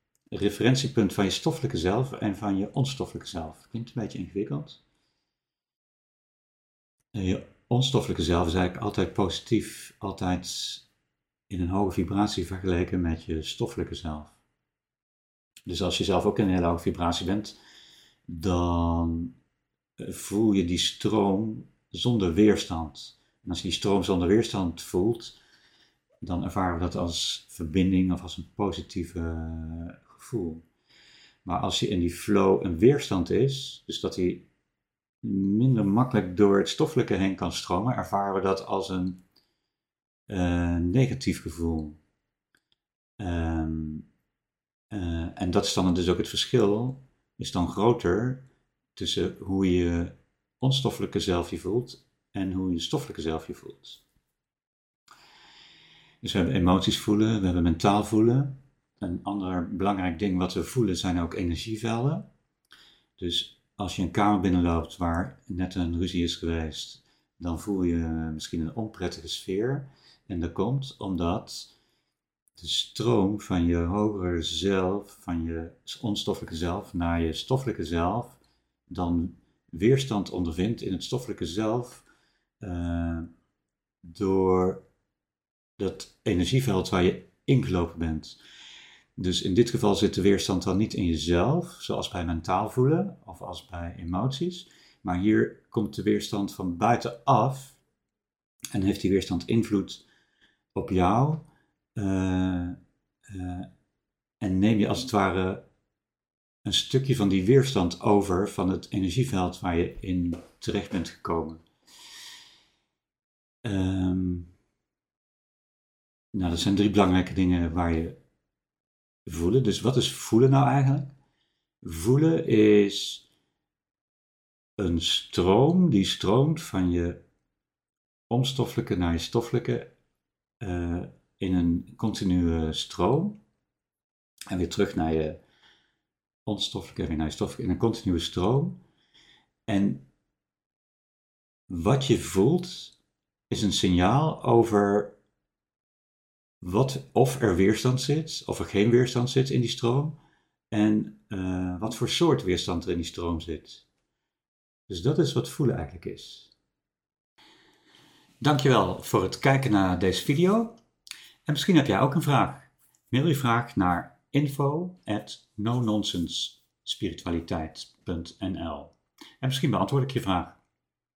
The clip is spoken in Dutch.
referentiepunt van je stoffelijke zelf en van je onstoffelijke zelf. Klinkt een beetje ingewikkeld. Je onstoffelijke zelf is eigenlijk altijd positief, altijd in een hoge vibratie vergeleken met je stoffelijke zelf. Dus als je zelf ook in een hele hoge vibratie bent, dan voel je die stroom zonder weerstand. En als je die stroom zonder weerstand voelt, dan ervaren we dat als verbinding of als een positieve eh, gevoel. Maar als je in die flow een weerstand is, dus dat hij minder makkelijk door het stoffelijke heen kan stromen, ervaren we dat als een uh, negatief gevoel. Uh, en dat is dan dus ook het verschil, is dan groter tussen hoe je onstoffelijke zelf je voelt en hoe je stoffelijke zelf je voelt. Dus we hebben emoties voelen, we hebben mentaal voelen. Een ander belangrijk ding wat we voelen zijn ook energievelden. Dus als je een kamer binnenloopt waar net een ruzie is geweest, dan voel je misschien een onprettige sfeer. En dat komt omdat de stroom van je hogere zelf, van je onstoffelijke zelf, naar je stoffelijke zelf, dan weerstand ondervindt in het stoffelijke zelf uh, door dat energieveld waar je ingelopen bent. Dus in dit geval zit de weerstand dan niet in jezelf, zoals bij mentaal voelen of als bij emoties, maar hier komt de weerstand van buitenaf en heeft die weerstand invloed op jou en neem je als het ware een stukje van die weerstand over van het energieveld waar je in terecht bent gekomen. Um, nou, dat zijn drie belangrijke dingen waar je voelen. Dus wat is voelen nou eigenlijk? Voelen is een stroom die stroomt van je onstoffelijke naar je stoffelijke uh, in een continue stroom. En weer terug naar je onstoffelijke en naar je stoffelijke in een continue stroom. En wat je voelt is een signaal over wat, of er weerstand zit, of er geen weerstand zit in die stroom. En uh, wat voor soort weerstand er in die stroom zit. Dus dat is wat voelen eigenlijk is. Dankjewel voor het kijken naar deze video. En misschien heb jij ook een vraag. Mail je vraag naar info at nononsensespiritualiteit.nl En misschien beantwoord ik je vraag.